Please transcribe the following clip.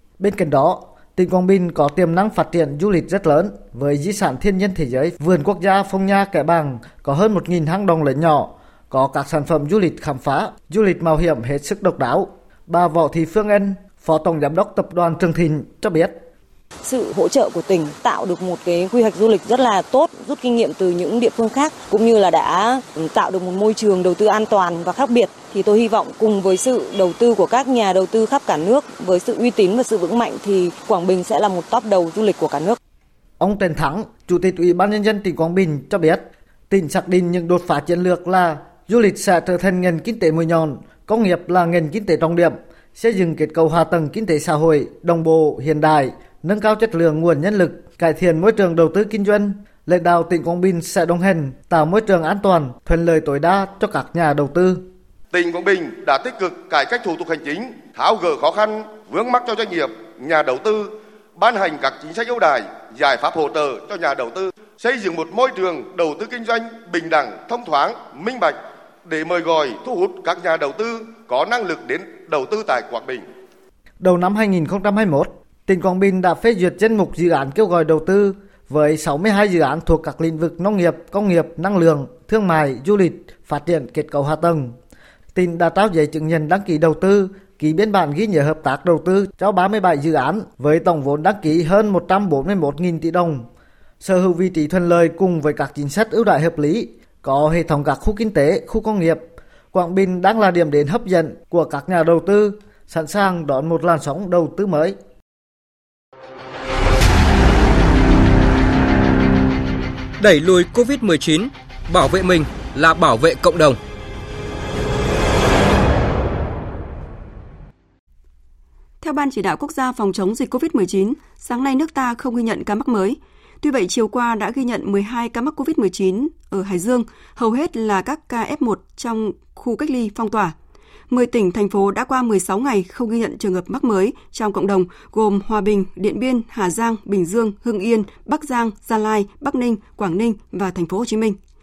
Bên cạnh đó, tỉnh Quảng Bình có tiềm năng phát triển du lịch rất lớn với di sản thiên nhiên thế giới vườn quốc gia Phong Nha Kẻ Bàng có hơn 1.000 hang động lớn nhỏ, có các sản phẩm du lịch khám phá, du lịch mạo hiểm hết sức độc đáo. Bà Võ Thị Phương Anh, Phó Tổng Giám đốc Tập đoàn Trường Thịnh cho biết. Sự hỗ trợ của tỉnh tạo được một cái quy hoạch du lịch rất là tốt, rút kinh nghiệm từ những địa phương khác cũng như là đã tạo được một môi trường đầu tư an toàn và khác biệt thì tôi hy vọng cùng với sự đầu tư của các nhà đầu tư khắp cả nước với sự uy tín và sự vững mạnh thì Quảng Bình sẽ là một top đầu du lịch của cả nước. Ông Trần Thắng, Chủ tịch Ủy ban nhân dân tỉnh Quảng Bình cho biết, tỉnh xác định những đột phá chiến lược là du lịch sẽ trở thành ngành kinh tế mũi nhọn, công nghiệp là ngành kinh tế trọng điểm, xây dựng kết cấu hạ tầng kinh tế xã hội đồng bộ hiện đại, nâng cao chất lượng nguồn nhân lực, cải thiện môi trường đầu tư kinh doanh. Lãnh đạo tỉnh Quảng Bình sẽ đồng hành tạo môi trường an toàn, thuận lợi tối đa cho các nhà đầu tư. Tỉnh Quảng Bình đã tích cực cải cách thủ tục hành chính, tháo gỡ khó khăn, vướng mắc cho doanh nghiệp, nhà đầu tư, ban hành các chính sách ưu đãi, giải pháp hỗ trợ cho nhà đầu tư, xây dựng một môi trường đầu tư kinh doanh bình đẳng, thông thoáng, minh bạch để mời gọi thu hút các nhà đầu tư có năng lực đến đầu tư tại Quảng Bình. Đầu năm 2021, tỉnh Quảng Bình đã phê duyệt danh mục dự án kêu gọi đầu tư với 62 dự án thuộc các lĩnh vực nông nghiệp, công nghiệp, năng lượng, thương mại, du lịch, phát triển kết cấu hạ tầng. Tỉnh đã trao giấy chứng nhận đăng ký đầu tư, ký biên bản ghi nhớ hợp tác đầu tư cho 37 dự án với tổng vốn đăng ký hơn 141.000 tỷ đồng. Sở hữu vị trí thuận lợi cùng với các chính sách ưu đãi hợp lý, có hệ thống các khu kinh tế, khu công nghiệp, Quảng Bình đang là điểm đến hấp dẫn của các nhà đầu tư, sẵn sàng đón một làn sóng đầu tư mới. Đẩy lùi Covid-19, bảo vệ mình là bảo vệ cộng đồng. Theo Ban Chỉ đạo Quốc gia phòng chống dịch COVID-19, sáng nay nước ta không ghi nhận ca mắc mới. Tuy vậy, chiều qua đã ghi nhận 12 ca mắc COVID-19 ở Hải Dương, hầu hết là các ca F1 trong khu cách ly phong tỏa. 10 tỉnh, thành phố đã qua 16 ngày không ghi nhận trường hợp mắc mới trong cộng đồng, gồm Hòa Bình, Điện Biên, Hà Giang, Bình Dương, Hưng Yên, Bắc Giang, Gia Lai, Bắc Ninh, Quảng Ninh và thành phố Hồ Chí Minh.